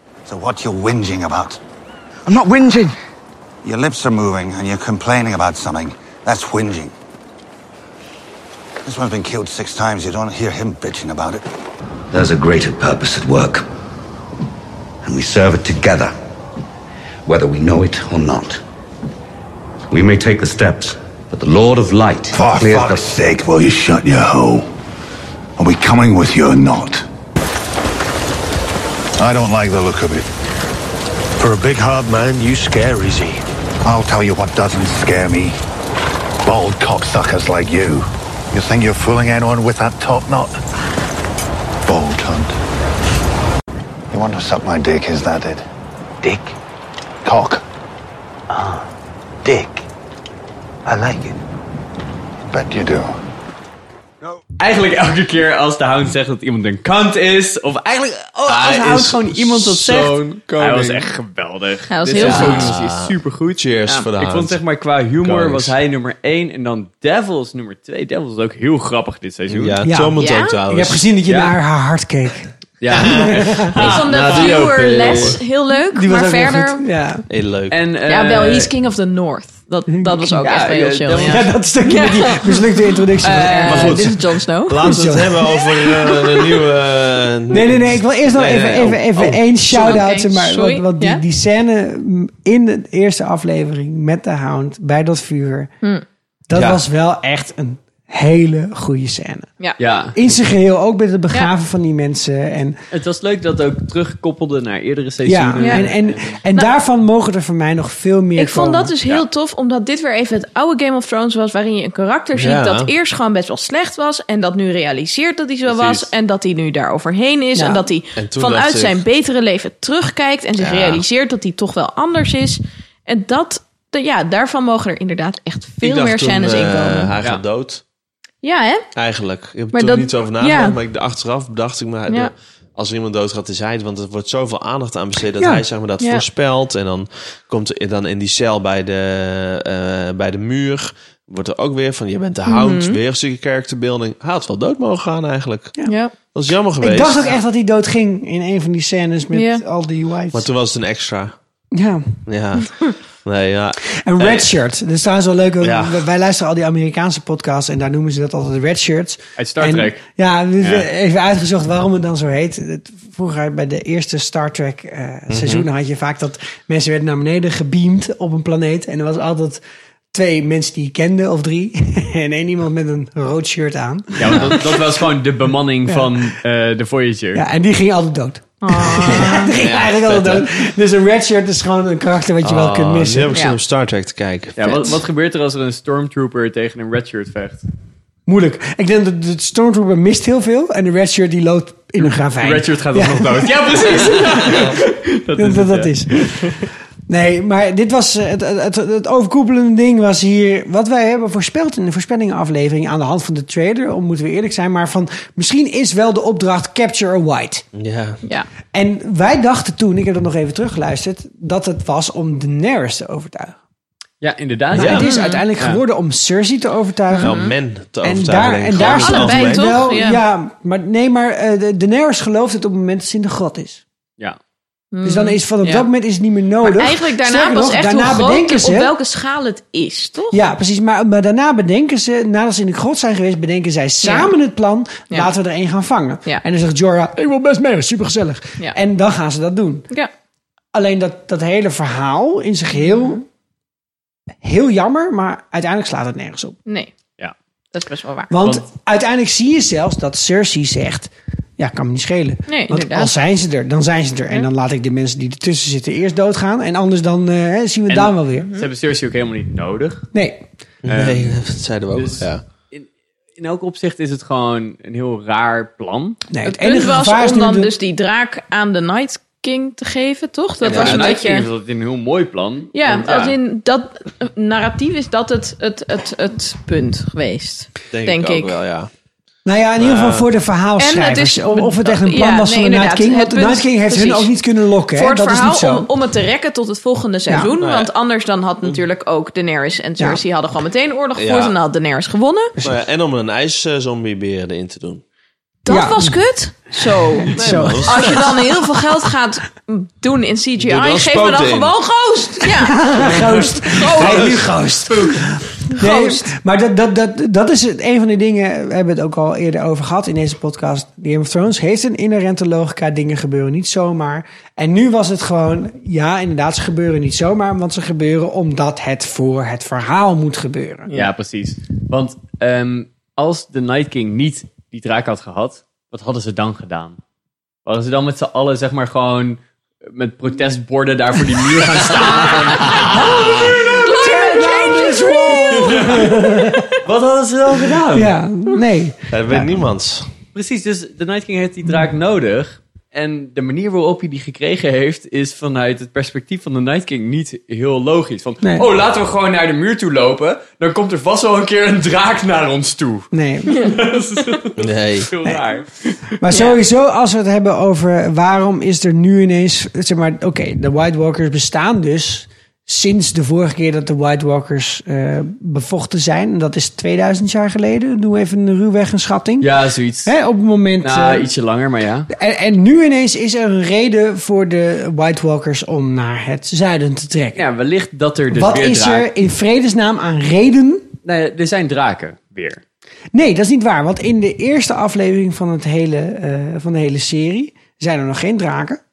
So what you whinging about? I'm not whinging. Your lips are moving and you're complaining about something. That's whinging. This one's been killed six times. You don't hear him bitching about it. There's a greater purpose at work. And we serve it together, whether we know it or not. We may take the steps, but the Lord of Light. For clears fuck's sake, will you shut your hole? Are we coming with you or not? I don't like the look of it. For a big hard man, you scare easy. I'll tell you what doesn't scare me. Bald cocksuckers like you. You think you're fooling anyone with that top knot? Bald cunt. You want to suck my dick, is that it? Dick? Cock. Ah, dick. I like it. Bet you do. Eigenlijk elke keer als de hound zegt dat iemand een kant is, of eigenlijk oh, als Hij de hound is gewoon iemand dat zegt. zo'n Hij was koning. echt geweldig. Hij was Dit heel seizoen goed. is hij supergoed. Cheers Ja, voor de Ik hound. vond zeg maar qua humor Konings. was hij nummer 1 en dan Devils nummer 2. Devils is ook heel grappig dit seizoen. Ja, Tomato dus- Ja? trouwens. Ik heb gezien dat je Ja. naar haar hart keek. Ja. Ik vond de ah, Nou, die ook, eh, viewerles heel leuk, Die was maar ook heel verder... goed. Ja. Heel leuk. En, eh, ja, wel, He's King of the North. Dat, dat was ook Ja, echt wel heel ja, chill. dat- Ja. Ja, dat stukje met die mislukte introductie. was Eh, erg. Maar goed. Dit is Jon Snow. Laten we het hebben over eh, de nieuwe... eh, Nee, nee, nee. Ik wil eerst nog Nee, even, nee, even, oh, even oh. één shout-out. Oké, zeg maar, sorry. want want die, Ja? die scène mm, in de eerste aflevering met de hound bij dat vuur. Hm. Dat Ja. was wel echt een hele goede scène. Ja. ja. In zijn geheel ook met het begraven van die mensen. En, Het was leuk dat het ook terugkoppelde naar eerdere ja, seizoenen. en, en, en daarvan mogen er voor mij nog veel meer Nou, Ik vond komen. dat dus heel tof, omdat dit weer even het oude Game of Thrones was... waarin je een karakter ziet Ja. dat eerst gewoon best wel slecht was... en dat nu realiseert dat hij zo was... en dat hij nu daar overheen is... Ja. en dat hij En toen vanuit dacht ik- zijn betere leven terugkijkt... en zich Ja. realiseert dat hij toch wel anders is. En dat, de- ja, daarvan mogen er inderdaad echt ik veel dacht meer toen, scènes in eh, komen. hij gaat dood. Ja, hè? Eigenlijk. Ik heb er Maar toen dat- niet over nagedacht, ja. maar ik, achteraf bedacht ik me... Ja. ja, Als er iemand doodgaat, is hij het. Want er wordt zoveel aandacht aan besteed dat Ja. hij zeg maar, dat Ja. voorspelt. En dan komt er dan in die cel bij de, eh, bij de muur... wordt er ook weer van, je bent de hound, Mhm. weer een stukje characterbuilding. Hij had wel dood mogen gaan eigenlijk. Ja. Dat is jammer geweest. Ik dacht ook echt dat hij dood ging in een van die scènes met Ja. al die whites. Maar toen was het een extra. Ja. Ja. Nee, ja. En redshirt. Dat is trouwens wel leuk. want Ja. we- Wij luisteren al die Amerikaanse podcasts en daar noemen ze dat altijd redshirts. Uit Star En- Trek. Ja, we- we- Ja. even uitgezocht waarom het dan zo heet. Het- Vroeger bij de eerste Star Trek eh, Mhm. seizoenen had je vaak dat mensen werden naar beneden gebeamd op een planeet. En er was altijd twee mensen die je kende of drie. en één iemand met een rood shirt aan. Ja, want dat, dat was gewoon de bemanning van eh, de Voyager. Ja, en die ging altijd dood. Oh, die ging eigenlijk altijd dood. Dus een redshirt is gewoon een karakter wat je Oh, wel kunt Oh, Nu heb missen. ik zin om Star Trek te kijken. Ja, wat, wat gebeurt er als er een stormtrooper tegen een redshirt vecht? Moeilijk. Ik denk dat de Stormtrooper mist heel veel. En de Redshirt die loopt in een gravijn. Redshirt gaat dan nog dood. Ja, precies. Dat, dat, het, dat ja. is. Nee, maar dit was eh, het, het, het overkoepelende ding was hier wat wij hebben voorspeld in de voorspellingenaflevering aan de hand van de trader. Om moeten we eerlijk zijn, maar van misschien is wel de opdracht capture a white. Mhm. Ja. Ja. En wij dachten toen, ik heb dat nog even teruggeluisterd, dat het was om Daenerys te overtuigen. Ja, inderdaad. Maar ja. het is uiteindelijk Ja. geworden om Cersei te overtuigen. Nou, men te en overtuigen, daar, denk ik. en daar Gewoon snap allebei, ik toch? wel. Ja. Ja. maar nee, maar eh, de Daenerys gelooft het op het moment dat ze in de grot is. Ja. Dus dan is van op Ja. dat moment is het niet meer nodig. Mm. Maar eigenlijk daarna Sterker pas nog, echt daarna hoe bedenken groot, ze, op welke schaal het is, toch? Ja, precies. Maar, maar daarna bedenken ze, nadat ze in de grot zijn geweest, bedenken zij samen het plan. Ja. Laten we er één gaan vangen. Ja. En dan zegt Jorah, ik wil best mee, dat is supergezellig. Ja. En dan gaan ze dat doen. Ja. Alleen dat, dat hele verhaal in zijn geheel, heel jammer, maar uiteindelijk slaat het nergens op. Nee, Ja. dat is best wel waar. Want, uiteindelijk zie je zelfs dat Cersei zegt, ja, kan me niet schelen. Nee, Want inderdaad. al zijn ze er, dan zijn ze er. En dan laat ik de mensen die ertussen zitten eerst doodgaan. En anders dan eh, hè, zien we het En daar wel weer. Ze hebben Cersei ook helemaal niet nodig. Nee, Nee, dat zeiden we ook. Dus- ja. In elk opzicht is het gewoon een heel raar plan. Nee, Het punt was om dan dus die draak aan de Night King te geven, toch? Dat was een beetje... Dat is een heel mooi plan. Ja, want, als in dat eh, narratief is dat het, het, het, het punt geweest. Denk, ik. ook wel, ja. Nou ja, in ieder geval Maar- voor de En het verhaalschrijvers. is- Oh, Of, of het echt een plan Ja, was nee, van de Night inderdaad. King. Het Want de punt- Night King heeft hun precies. ook niet kunnen lokken. Voor hè? het Dat is verhaal niet zo. Om, om het te rekken tot het volgende seizoen. Nou ja. Want anders dan had natuurlijk ook Daenerys en Cersei hadden gewoon meteen oorlog gevoerd. Ja. En dan had Daenerys gewonnen. Nou ja, en om een ijszombiebeer erin te doen. Dat Ja. was kut. Zo. Zo. man. Als je dan heel veel geld gaat doen in CGI, Doe dan geef me dan spook in. gewoon ghost. Ja. Ghost. Hey, nu ghost. Nee, maar dat, dat, dat, dat is het- een van de dingen. We hebben het ook al eerder over gehad in deze podcast. Game of Thrones heeft een inherente logica. Dingen gebeuren niet zomaar. En nu was het gewoon. Ja, inderdaad, ze gebeuren niet zomaar. Want ze gebeuren omdat het voor het verhaal moet gebeuren. Ja, precies. Want ehm, als de Night King niet die draak had gehad, wat hadden ze dan gedaan? Hadden ze dan met z'n allen, zeg maar, gewoon met protestborden daar voor die muur gaan staan? wat hadden ze dan gedaan? Ja, nee. Ja, dat weet niemand. Precies, dus de Night King heeft die draak Hmm. nodig. En de manier waarop hij die gekregen heeft, is vanuit het perspectief van de Night King niet heel logisch. Van, Nee. oh, laten we gewoon naar de muur toe lopen. Dan komt er vast wel een keer een draak naar ons toe. Nee. Nee. Heel raar. Maar sowieso, als we het hebben over waarom is er nu ineens. Zeg maar, oké, de White Walkers bestaan dus sinds de vorige keer dat de White Walkers eh, bevochten zijn. En dat is 2000 jaar geleden. Doe even een ruwweg een schatting. Ja, zoiets. Hè, op het moment. Nou, eh, ietsje langer, maar ja. en, en nu ineens is er een reden voor de White Walkers om naar het zuiden te trekken. Ja, wellicht dat er dus Wat weer is draken... er in vredesnaam aan reden? Nee, er zijn draken weer. Nee, dat is niet waar. Want in de eerste aflevering van, het hele, eh, van de hele serie zijn er nog geen draken.